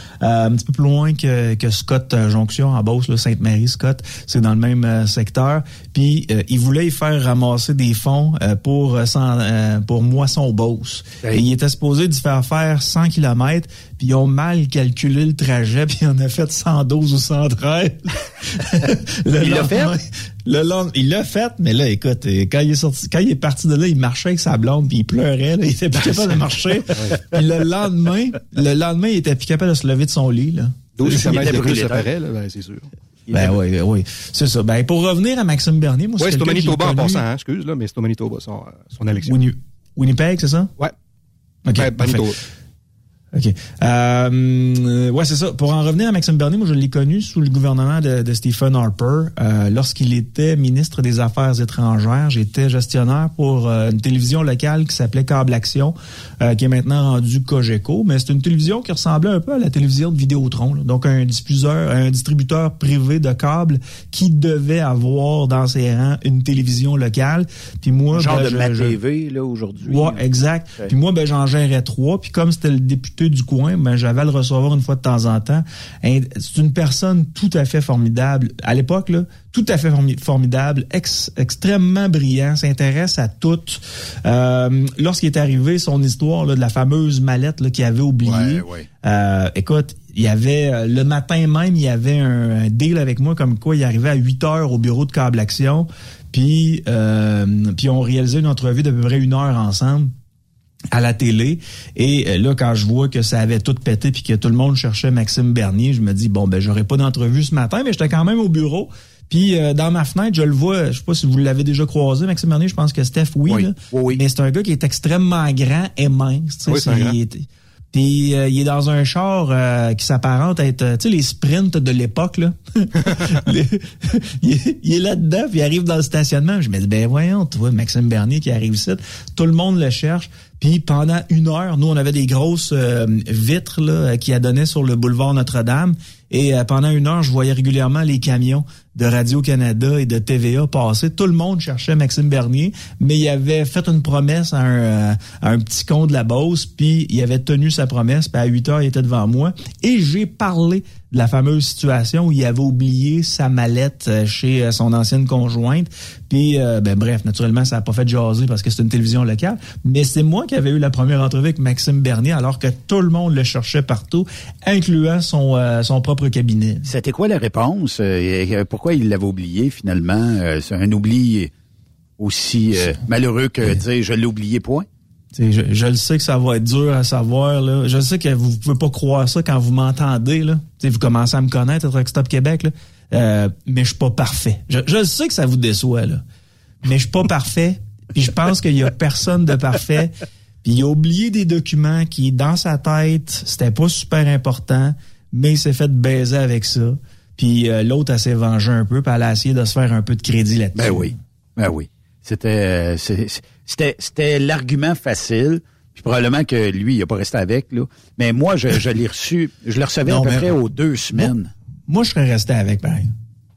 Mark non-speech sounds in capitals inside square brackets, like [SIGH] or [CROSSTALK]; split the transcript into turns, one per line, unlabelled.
euh, un petit peu plus loin que, que Scott euh, Jonction en Beauce, là, Sainte-Marie Scott, c'est dans le même euh, secteur. Puis euh, ils voulaient y faire ramasser des fonds euh, pour euh, euh, pour Moisson Beauce. Et ils étaient supposés d'y faire faire 100 km, puis ils ont mal calculé le trajet, [LAUGHS] puis ils en ont fait 112 ou 113. [LAUGHS] Le
Il l'a fait?
Le lendemain, il l'a fait, mais là, écoute, euh, quand il est sorti, quand il est parti de là, il marchait avec sa blonde, puis il pleurait, là, il était plus capable de marcher. [LAUGHS] Puis le lendemain, le lendemain, il était plus capable de se lever de son lit, là.
12
Il
km
était
de plus,
brûlé,
ça paraît, là, ben, c'est sûr.
Ben oui, oui. C'est ça. Ben, pour revenir à Maxime Bernier, moi,
Oui, c'est au Manitoba en passant, hein, excuse, là, mais c'est au Manitoba, son, euh, son élection.
Winni- Winnipeg, c'est ça?
Ouais.
OK.
Ben. Manitoba.
OK. Euh, ouais, c'est ça. Pour en revenir à Maxime Bernier, moi, je l'ai connu sous le gouvernement de, de Stephen Harper. Euh, Lorsqu'il était ministre des Affaires étrangères, j'étais gestionnaire pour euh, une télévision locale qui s'appelait Câble Action, euh, qui est maintenant rendue Cogeco. Mais c'est une télévision qui ressemblait un peu à la télévision de Vidéotron. là. Donc, un diffuseur, un distributeur privé de câbles qui devait avoir dans ses rangs une télévision locale. Puis moi,
genre
ben,
de
je-
ma TV, là, aujourd'hui.
Ouais, exact. Puis moi, ben, j'en gérais trois. Puis comme c'était le député du coin, ben, j'avais à le recevoir une fois de temps en temps. C'est une personne tout à fait formidable. À l'époque, là, tout à fait formi- formidable, ex- extrêmement brillant, s'intéresse à tout. Euh, Lorsqu'il est arrivé, son histoire là, de la fameuse mallette qu'il avait oubliée. Euh, écoute, il y avait euh, le matin même, il y avait un, un deal avec moi comme quoi il arrivait à 8 heures au bureau de câble action. Puis, euh, puis on réalisait une entrevue d'à peu près une heure ensemble à la télé et euh, là quand je vois que ça avait tout pété puis que tout le monde cherchait Maxime Bernier, je me dis bon ben j'aurai pas d'entrevue ce matin mais j'étais quand même au bureau. Puis euh, dans ma fenêtre, je le vois, je sais pas si vous l'avez déjà croisé Maxime Bernier, je pense que Steph oui, là. mais c'est un gars qui est extrêmement grand et mince,
Oui,
puis euh, il est dans un char euh, qui s'apparente à être, euh, tu sais, les sprints de l'époque, là. [LAUGHS] Les- il est, il est là-dedans, puis il arrive dans le stationnement. Je me dis, ben voyons, tu vois, Maxime Bernier qui arrive ici, tout le monde le cherche. Puis pendant une heure, nous, on avait des grosses euh, vitres là, qui adonnaient sur le boulevard Notre-Dame. Et euh, pendant une heure, je voyais régulièrement les camions de Radio-Canada et de TVA passer. Tout le monde cherchait Maxime Bernier, mais il avait fait une promesse à un, euh, à un petit con de la Beauce, puis il avait tenu sa promesse, puis à 8 heures, il était devant moi. Et j'ai parlé de la fameuse situation où il avait oublié sa mallette euh, chez euh, son ancienne conjointe. Puis, euh, ben bref, naturellement, ça n'a pas fait jaser parce que c'est une télévision locale. Mais c'est moi qui avais eu la première entrevue avec Maxime Bernier, alors que tout le monde le cherchait partout, incluant son, euh, son propre cabinet.
C'était quoi la réponse? Et Pourquoi il l'avait oublié finalement? C'est un oubli aussi euh, malheureux que dire je l'ai oublié, point.
Je, je le sais que ça va être dur à savoir. Là. Je sais que vous pouvez pas croire ça quand vous m'entendez. Vous commencez à me connaître, Truck Stop Québec. Là. Euh, mais je suis pas parfait. Je, je sais que ça vous déçoit, là. mais je suis pas parfait. Puis je pense qu'il y a personne de parfait. Puis il a oublié des documents qui, dans sa tête, c'était pas super important, mais il s'est fait baiser avec ça. Puis euh, l'autre, elle s'est vengée un peu, puis elle a essayé de se faire un peu de crédit là-dessus.
Ben oui. Ben oui. C'était euh, c'était c'était l'argument facile. Puis probablement que lui, il n'a pas resté avec. Là. Mais moi, je, je l'ai reçu, je le recevais
Non,
à peu près aux deux semaines.
Moi, je serais resté avec, pareil.